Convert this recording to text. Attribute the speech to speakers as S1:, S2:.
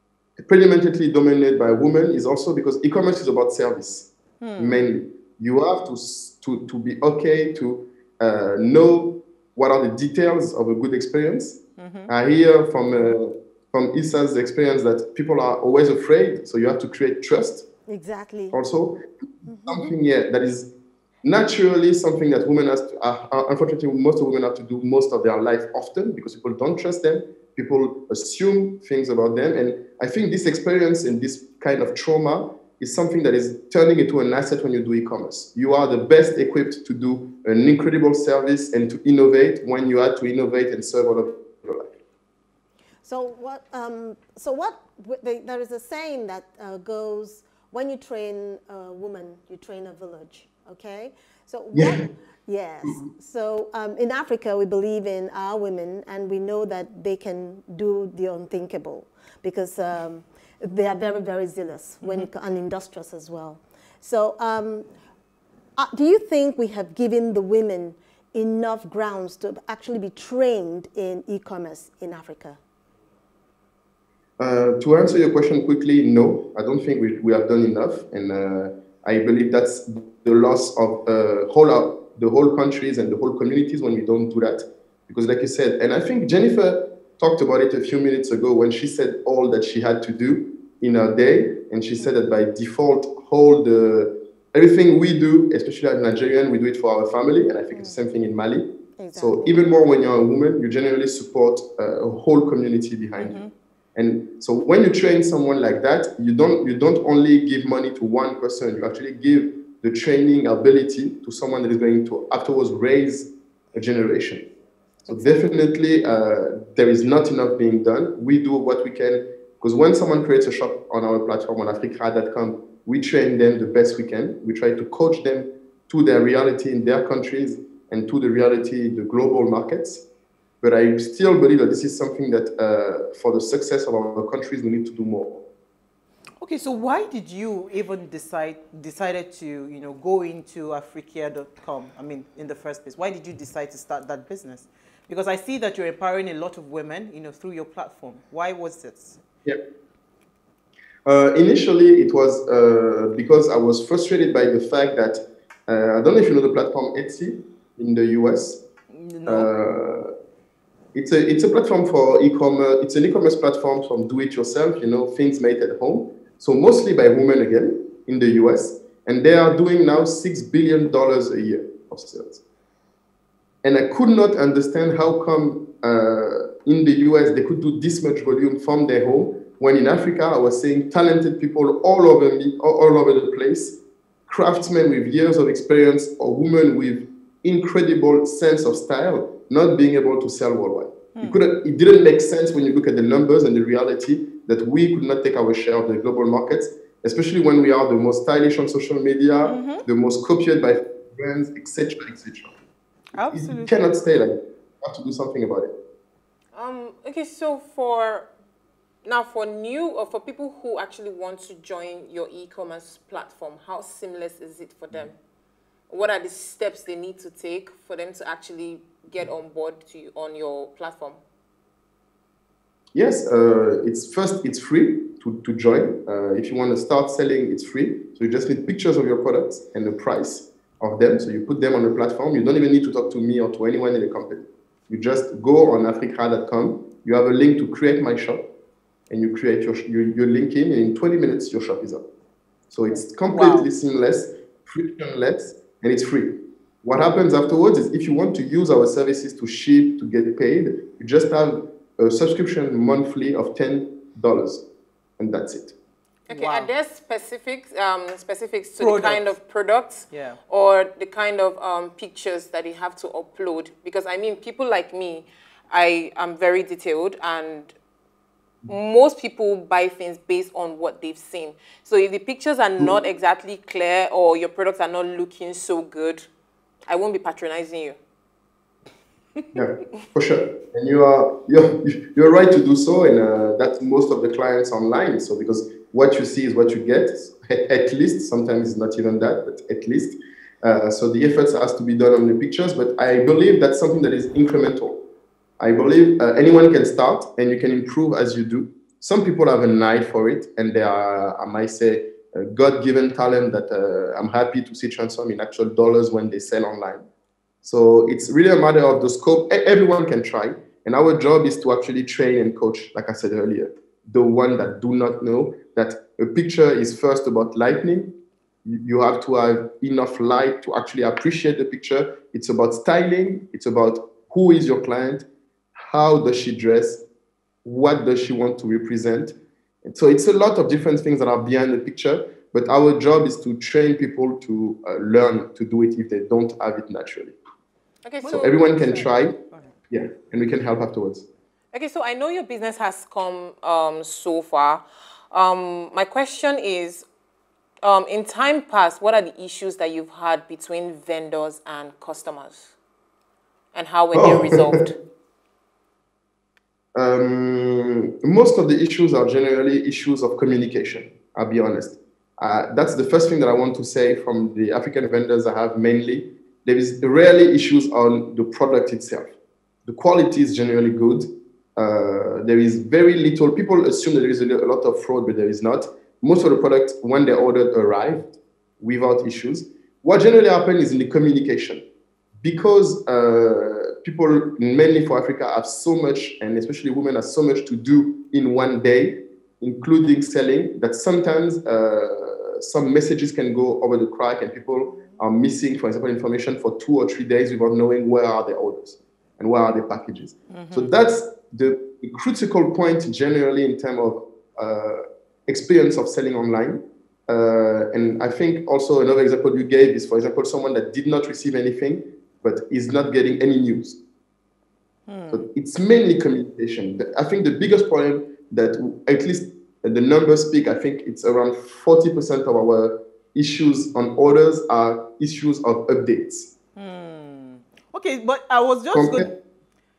S1: predominantly dominated by women is also because e-commerce is about service mainly. You have to, to, to be okay to uh, know what are the details of a good experience. I hear from, uh, from Issa's experience that people are always afraid, so you have to create trust
S2: Exactly.
S1: also. Something yeah, that is naturally something that women has to, uh, uh, unfortunately, most of women have to do most of their life often because people don't trust them. People assume things about them. And I think this experience and this kind of trauma is something that is turning into an asset when you do e-commerce. You are the best equipped to do an incredible service and to innovate when you had to innovate and serve all of.
S2: So what? Um, so what? w- they- There is a saying that uh, goes: when you train a woman, you train a village. Okay. So what,
S1: Yeah.
S2: yes. So um, in Africa, we believe in our women, and we know that they can do the unthinkable because um, they are very, very zealous when it, co- and industrious as well. So um, uh, do you think we have given the women enough grounds to actually be trained in e-commerce in Africa?
S1: Uh, to answer your question quickly, no, I don't think we, we have done enough, and uh, I believe that's the loss of uh, whole of the whole countries and the whole communities when we don't do that. Because, like you said, and I think Jennifer talked about it a few minutes ago when she said all that she had to do in her day, and she said that by default, all the everything we do, especially as Nigerian, we do it for our family, and I think it's the same thing in Mali. So even more when you're a woman, you generally support uh, a whole community behind you. And so when you train someone like that, you don't you don't only give money to one person, you actually give the training ability to someone that is going to afterwards raise a generation. So definitely uh, there is not enough being done. We do what we can because when someone creates a shop on our platform on afrikrea.com, we train them the best we can. We try to coach them to their reality in their countries and to the reality the global markets. But I still believe that this is something that, uh, for the success of our countries, we need to do more.
S3: Okay, so why did you even decide decided to you know go into Afrikrea.com? I mean, in the first place, why did you decide to start that business? Because I see that you're empowering a lot of women, you know, through your platform. Why was this?
S1: Yeah. Uh, initially, it was uh, because I was frustrated by the fact that uh, I don't know if you know the platform Etsy in the US.
S3: No.
S1: It's a it's a platform for e-commerce. It's an e-commerce platform from do-it-yourself. You know, things made at home. So mostly by women again in the US, and they are doing now $6 billion a year of sales. And I could not understand how come uh, in the US they could do this much volume from their home, when in Africa I was seeing talented people all over me, all over the place, craftsmen with years of experience or women with incredible sense of style, not being able to sell worldwide. Hmm. It, couldn't, it didn't make sense when you look at the numbers and the reality that we could not take our share of the global markets, especially when we are the most stylish on social media, mm-hmm. the most copied by brands, etc., etc.
S3: Absolutely.
S1: You cannot stay like that. You have to do something about it.
S4: Um, okay, so for now, for new or for people who actually want to join your e-commerce platform, how seamless is it for them? What are the steps they need to take for them to actually get on board to you, on your platform?
S1: Yes, uh, it's first it's free to, to join. Uh, if you want to start selling, it's free. So you just need pictures of your products and the price of them. So you put them on the platform. You don't even need to talk to me or to anyone in the company. You just go on afrikrea.com. You have a link to create my shop, and you create your your, your link in, and in 20 minutes your shop is up. So it's completely wow. seamless, frictionless, and it's free. What happens afterwards is if you want to use our services to ship, to get paid, you just have a subscription monthly of $10, and that's it.
S4: Okay, wow. are there specific um, specifics to the kind of products
S3: yeah.
S4: or the kind of um, pictures that you have to upload? Because I mean, people like me, I am very detailed and most people buy things based on what they've seen. So if the pictures are not exactly clear or your products are not looking so good, I won't be patronizing you.
S1: yeah, for sure. And you are you're, you're right to do so, and uh, that's most of the clients online. So because what you see is what you get, at least sometimes it's not even that, but at least. Uh, so the efforts has to be done on the pictures, but I believe that's something that is incremental. I believe uh, anyone can start and you can improve as you do. Some people have an eye for it, and they are, I might say, God-given talent that uh, I'm happy to see transform in actual dollars when they sell online. So it's really a matter of the scope. Everyone can try, and our job is to actually train and coach, like I said earlier, the one that do not know that a picture is first about lightning. You have to have enough light to actually appreciate the picture. It's about styling. It's about who is your client, how does she dress, what does she want to represent. And so it's a lot of different things that are behind the picture. But our job is to train people to uh, learn to do it if they don't have it naturally.
S4: Okay, so,
S1: so everyone can try, yeah, and we can help afterwards.
S4: Okay, so I know your business has come um, so far. Um, my question is, um, in time past, what are the issues that you've had between vendors and customers? And how were oh. they resolved?
S1: Um, most of the issues are generally issues of communication, I'll be honest. Uh, that's the first thing that I want to say from the African vendors I have mainly. There is rarely issues on the product itself. The quality is generally good uh, there is very little, people assume that there is a, lot of fraud, but there is not. Most of the products, when they're ordered, arrive without issues. What generally happens is in the communication. Because uh, people, mainly for Africa, have so much, and especially women, have so much to do in one day, including selling, that sometimes uh, some messages can go over the crack and people are missing, for example, information for two or three days without knowing where are the orders and where are the packages. Mm-hmm. So that's the, critical point generally in terms of uh, experience of selling online. Uh, and I think also another example you gave is, for example, someone that did not receive anything but is not getting any news. Hmm. So it's mainly communication. I think the biggest problem that at least the numbers speak, I think it's around 40% of our issues on orders are issues of updates.
S3: Hmm. Okay, but I was just Compared, good.